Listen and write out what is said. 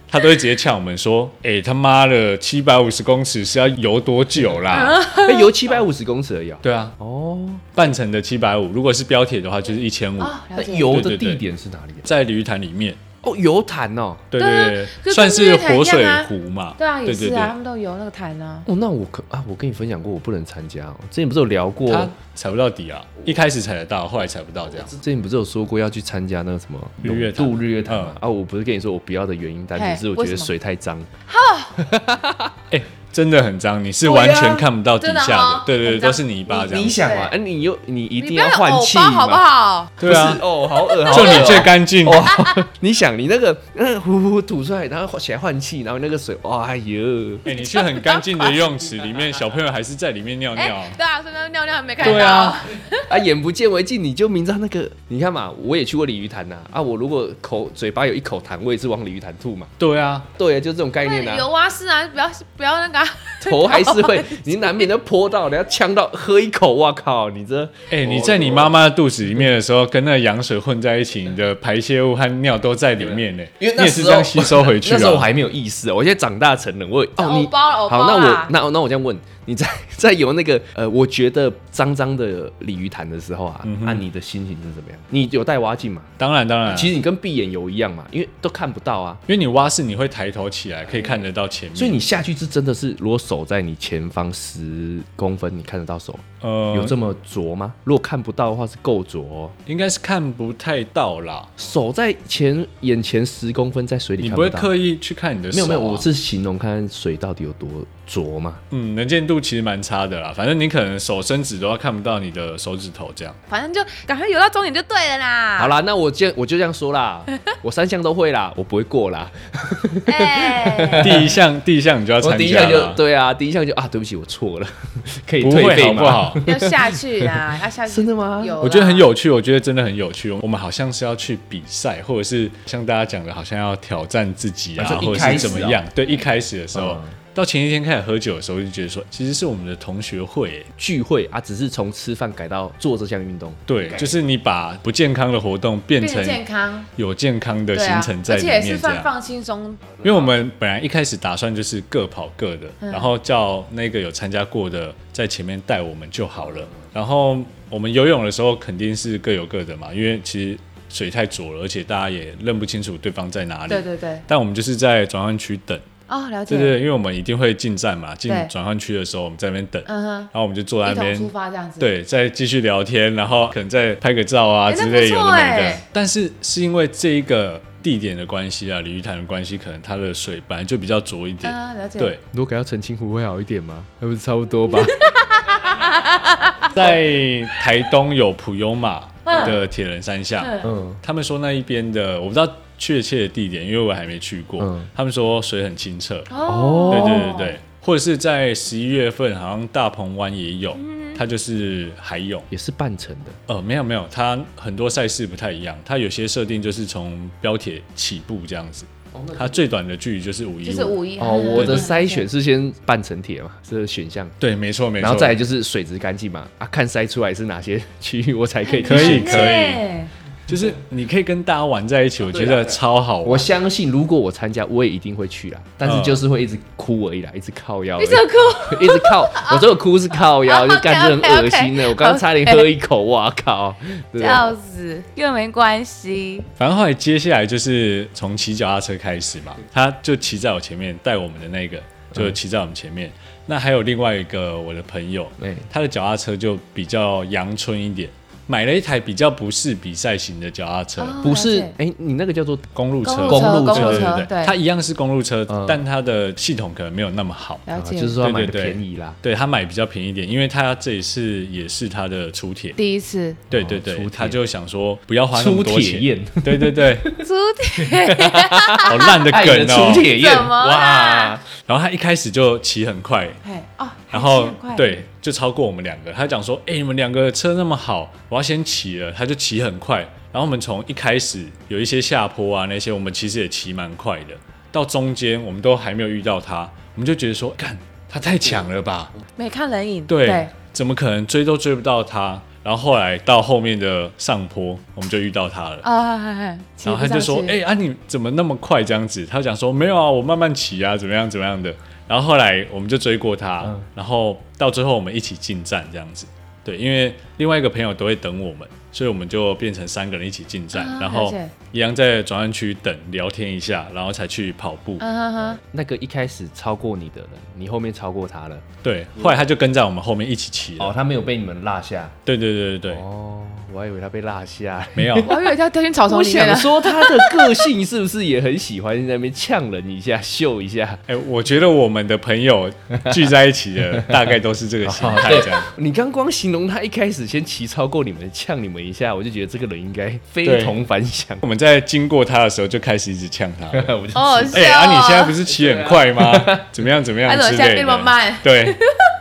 他都会直接呛我们说，哎、他妈的，七百五十公尺是要游多久啦？嗯哎，游七百五十公尺而已哦。对啊，哦，半程的七百五，如果是标铁的话就是一千五，哦，了那解。哎游的对对对地点是哪里啊？在鲤鱼潭里面。哦，游潭哦。对对啊对可是对，算跟日是月潭一活水样啊湖嘛。对啊，也对是对啊，他们都有那个坛啊。哦，那我可啊，我跟你分享过，我不能参加哦。之前不是有聊过，他踩不到底啊，一开始踩得到，后来踩不到啊这样。之前不是有说过要去参加那个什么日月潭嗯泳渡日月潭嘛？啊，我不是跟你说我不要的原因单纯嘿是我觉为得什么水太脏，哎、真的很脏，你是完对啊全看不到底下真的哦对对对，很脏都是泥巴这你样你子。想嘛，哎，你又你一你定不要要换有偶气包好不嘛？好？对啊不是，哦，好 恶，好就你恶最哦干净。哇！ 你想，你那个嗯呼呼吐出来，然后起来换气，然后那个水，哇哎呦！哎、你去很干净的游泳池里面，小朋友还是在里面尿尿。哎，对啊，顺便尿尿还没看对到啊。，啊，眼不见为净，你就明知道那个，你看嘛，我也去过鲤鱼潭呐、啊，我如果口嘴巴有一口痰，我也是往鲤鱼潭吐嘛。对啊，对啊，就这种概念那啊，有蛙式啊，不要不要那个啊。 头还是会，你难免都泼到，你要呛到，喝一口，哇靠，你这，哎、你在你妈妈的肚子里面的时候，跟那个羊水混在一起，你的排泄物和尿都在里面呢、啊因为你那也时是候这样吸收回 去那时候我啊。还没有意识，哦我现在长大成人，我有哦，偶你包偶包好，那我啦那那我这样问，你在在游那个呃，我觉得脏脏的鲤鱼潭的时候啊，嗯哼啊，你的心情是怎么样？你有戴蛙镜吗？当然当然，其实你跟闭眼游一样嘛，因为都看不到啊，因为你蛙式，你会抬头起来，可以看得到前面。所以你下去是真的是，如果手在你前方十公分，你看得到手，呃，有这么浊吗？如果看不到的话是够浊、哦，应该是看不太到啦。手在前眼前十公分在水里你看不会到。刻意去看你的手、没有啊，没有，我是形容看水到底有多浊嘛。嗯，能见度其实蛮差的啦。反正你可能手伸直都要看不到你的手指头 这样。反正就赶快游到终点就对了啦。好，啦，那我这样我就这样说 啦，我三项都会啦，我不会过啦。 哎，第一项，第一项你就要参我加啦，第一项就对啊，第一项就啊，对不起，我错 了，可以不退会费好吗？不好？要下去啦，要下去。真的吗有啦，我觉得很有趣，我觉得真的很有趣。我们好像是要去比赛，或者是像大家讲的，好像要挑战自己啊，啊就一或者开是始怎么样？对，一开始的时候，嗯到前一天开始喝酒的时候，就觉得说，其实是我们的同学会欸耶。聚会啊，只是从吃饭改到做这项运动。对，就是你把不健康的活动变变成得健康，有健康的对行啊程，在而里且也面，是这放样。放轻松。因为我们本来一开始打算就是各跑各的，嗯然后叫那个有参加过的在前面带我们就好了。然后我们游泳的时候肯定是各有各的嘛，因为其实水太浊了，而且大家也认不清楚对方在哪里。对对对，但我们就是在转换区等，哦，了解。对对对，因为我们一定会进站嘛，进对转换区的时候我们在那边等，然嗯哼，后我们就坐在一那同边出发这样子。对，再继续聊天，然后可能再拍个照啊诶哎那之类不有错哎的没的诶。但是是因为这一个地点的关系啊，鲤鱼潭的关系，可能它的水本来就比较浊一点。啊，了解。对，如果要澄清湖会好一点吗？那不是差不多吧？啊在台东有普悠玛的铁人三项，嗯， 嗯，他们说那一边的我不知道确切的地点，因为我还没去过。嗯他们说水很清澈，哦对对对对，或者是在十一月份，好像大鹏湾也有，嗯它就是海泳。也是半程的。呃，没有没有，它很多赛事不太一样，它有些设定就是从标铁起步这样子，它最短的距离就是五一就是五。五一。哦，嗯我的筛选是先半程铁嘛，这个选项，对，没错没错。然后再来就是水质干净嘛，啊，看筛出来是哪些区域我才可以去可以选可以就是你可以跟大家玩在一起，我对觉啊得对啊超好我玩。相信，如果我参加，我也一定会去啦。但是就是会一直哭而已啦，一直靠腰而你已，这个酷， 一直 靠。我这个哭是靠腰，哦 就感觉很恶 OK，OK，心的。我刚刚差 点喝一口，哇靠！对不对笑死，又没关系。反正后来接下来就是从骑脚踏车开始嘛，他就骑在我前面带我们的那个，就骑在我们前面。那还有另外一个我的朋友，哎，他的脚踏车就比较阳春一点，买了一台比较不是比赛型的脚踏车，哦不是了解，哎，你那个叫做公路车，公路车公路对车对对，它一样是公路车，嗯但它的系统可能没有那么好。了啊解，就是说他买的对对对便宜啦，对他买比较便宜一点，因为他这一次也是他的初铁，第一次 对对对，哦初铁他就想说不要花那么多初铁钱，宴，对对对，租好烂 的爱梗的哦、初铁宴，怎么哇啦，然后他一开始就骑很快，哎哦，然后还是很快，对，就超过我们两个。他讲说：“哎、你们两个车那么好，我要先骑了。”他就骑很快。然后我们从一开始有一些下坡啊那些，我们其实也骑蛮快的。到中间我们都还没有遇到他，我们就觉得说：“干，他太强了吧没看人影，？”对，怎么可能追都追不到他？然后后来到后面的上坡，我们就遇到他了。啊，嗨嗨然后他就说：“骑不上哎、，去啊，你怎么那么快这样子？”他讲说：“没有啊，我慢慢骑啊，怎么样怎么样的。”然后后来我们就追过他，嗯然后到最后我们一起进站这样子。对，因为另外一个朋友都会等我们，所以我们就变成三个人一起进站，啊然后了解一样在转弯区等聊天一下，然后才去跑步。嗯哼哼，那个一开始超过你的人，你后面超过他了，对，后来他就跟在我们后面一起骑了。哦，他没有被你们落下，对对对对对，哦，我还以为他被落下。没有。我还以为他掉 进草丛我里面了 想，说他的个性是不是也很喜欢在那边呛人一下、秀一下？哎、我觉得我们的朋友聚在一起的大概都是这个 心哦态这样。你刚光形容他一开始先骑超过你们、呛你们一下，我就觉得这个人应该非对同凡 响。我们在经过他的时候就开始一直呛他了。我就哦，好哎、笑啊，你哦现在不 是骑很快吗？怎么样怎么样哎怎么之现类在的？变那么慢对。